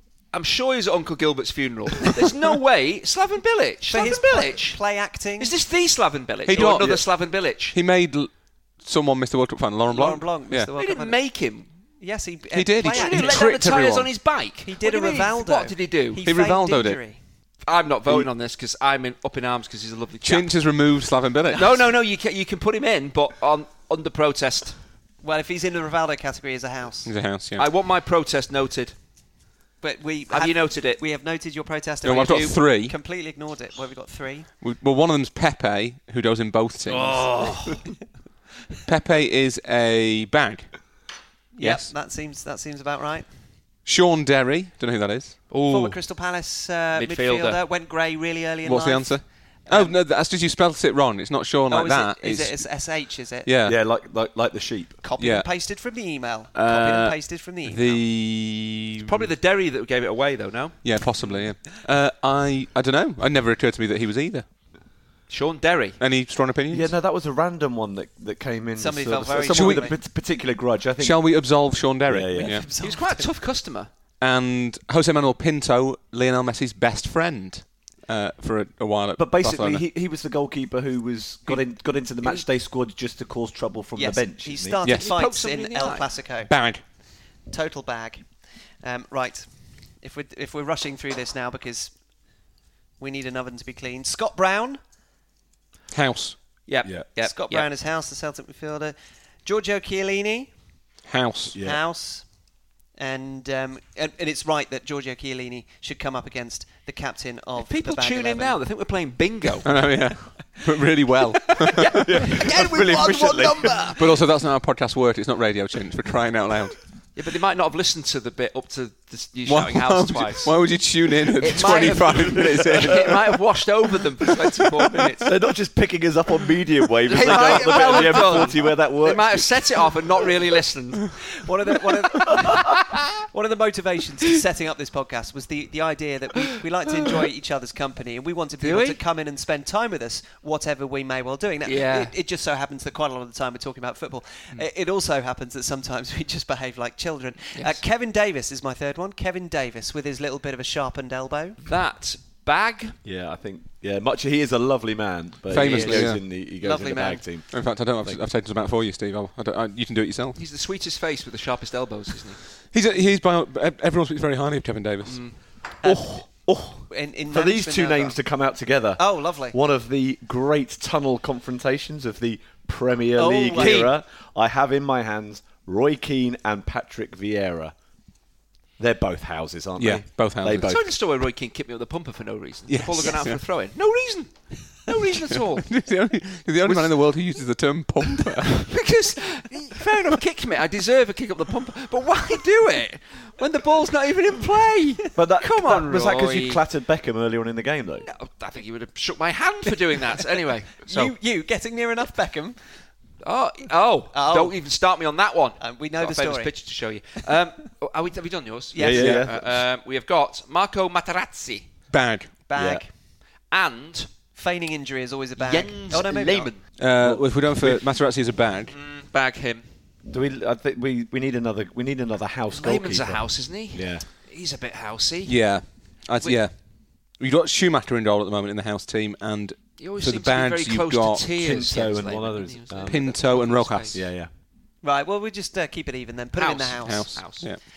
I'm sure he's at Uncle Gilbert's funeral. There's no way Slaven Bilic. For Slaven his Bilic. pl- play acting. Is this the Slaven Bilic? He or don't- another yeah. Slaven Bilic? He, He made l- someone Mr. World Cup final, Lauren Blanc. Laurent Blanc, Yeah. Mr. World Cup didn't winner. make him. Yes, he, uh, He did, play he did. He acting. let down the tricked tyres everyone. on his bike. He did What a do you mean? Rivaldo. What did he do? He, He faked Rivaldo'd it. injury. I'm not voting on this because I'm in, up in arms because he's a lovely chap. Chinch has removed Slaven Bilic. No, no, no. You can, you can put him in, but on under protest. Well, if he's in the Rivaldo category as a house, He's a house, yeah. I want my protest noted. but we Have you noted it? We have noted your protest. No, and I've got you three. Completely ignored it. Well, we've got three. We- Well, one of them's Pepe, who does in both teams. Oh. Pepe is a bag. Yes. Yep, that seems that seems about right. Sean Derry, don't know who that is. Former Crystal Palace uh, midfielder. Midfielder. went grey really early in What's the life. answer? Oh no, that's just you spelled it wrong. It's not Sean Oh, like is that. it? Is It's- it it's sh? Is it? yeah. yeah, like, like like the sheep. Copied Yeah. and pasted from the email. Copied and pasted from the email. The Probably the Derry that gave it away, though. No, yeah, possibly. Yeah. Uh, I I don't know. It never occurred to me that he was either. Sean Derry. Any strong opinions? Yeah, no, that was a random one that, that came in. Somebody So- felt so- very someone with a strongly. pat- particular grudge. I think. Shall we absolve Sean Derry? Yeah, yeah. Absolutely. He was quite a tough customer. And Jose Manuel Pinto, Lionel Messi's best friend uh, for a, a while. At But basically, Barcelona. he, he was the goalkeeper who was got in got into the match day squad just to cause trouble from Yes, the bench. he didn't started Yes. He poked fights somebody in in the El eye. Clasico. bag. Total bag. Um, right. If we're, if we're rushing through this now because we need an oven to be cleaned. Scott Brown. House. Yep. Yeah. yep. Scott yep. Brown is house, the Celtic midfielder. Giorgio Chiellini, House. Yeah. house. And, um, and and it's right that Giorgio Chiellini should come up against the captain of If people the bag tune 11. in now, they think we're playing bingo. I know, Oh, yeah. but really well. Again, we won one number. but also, that's not how podcasts work. It's not radio tunes. We're crying out loud. Yeah, but they might not have listened to the bit up to this, you shouting house would you, twice. why would you tune in at It might have- 25 minutes in? it might have washed over them for 24 minutes. They're not just picking us up on medium wave. as They they go might up the bit well on the have done. M40 where that They works. might have set it off and not really listened. One of the one of the, one of the motivations to setting up this podcast was the, the idea that we, we like to enjoy each other's company and we wanted people we? to come in and spend time with us, whatever we may well doing. Now, Yeah. it, it just so happens that quite a lot of the time we're talking about football. Hmm. It, it also happens that sometimes we just behave like children. Uh, Kevin Davis is my third one. Kevin Davis with his little bit of a sharpened elbow. That bag. Yeah, I think. Yeah, much. He is a lovely man. But Famously, he goes yeah. in the, he goes Lovely in the man. bag team. In fact, I don't. I've, I've taken some out for you, Steve. I'll, I don't, I, you can do it yourself. He's the sweetest face with the sharpest elbows, isn't he? He's a, he's by everyone speaks very highly of Kevin Davis. Mm. Oh, oh. In, in For these management two now, though. names to come out together. Oh, lovely. One of the great tunnel confrontations of the Premier Oh, League wow. era. I have in my hands Roy Keane and Patrick Vieira. They're both houses, aren't Yeah, they? both They houses. both. Tony Story, Roy Keane kicked me up the bumper for no reason. Yes. the ball had gone Yes, out yeah. for a throw in. No reason. No reason at all. He's the only, he's the only man in the world who uses the term pumper. because, fair enough, kick me. I deserve a kick up the pumper. But why do it when the ball's not even in play? But that, Come that- on, was that because you Roy. clattered Beckham earlier on in the game, though? I think you would have shook my hand for doing that. Anyway, so You, you getting near enough, Beckham? Oh, oh, Oh. Don't even start me on that one. Um, we know got the a famous story. picture to show you. Um, oh, are we, have we done yours? Yes. Yeah, yeah, Uh, um, we have got Marco Materazzi Bag. Bag. Yeah. and Feigning injury is always a bag. Jens oh, no, maybe not. Lehmann. Uh, well, if we don't for Materazzi as a bag, Mm, bag him. Do we? I think we, we need another. We need another house Lehmann's a goalkeeper. house, isn't he? Yeah. He's a bit housey. yeah, I'd, We- yeah. You've got Schumacher in goal at the moment in the house team, and He always for the seems to be bags very you've close got to tears. Pinto Jens and one Lehmann, other is- isn't he? um, Pinto and Rojas. Yeah, yeah. Right, well, we'll just uh, keep it even then. Put him in the house. House. House. Yeah.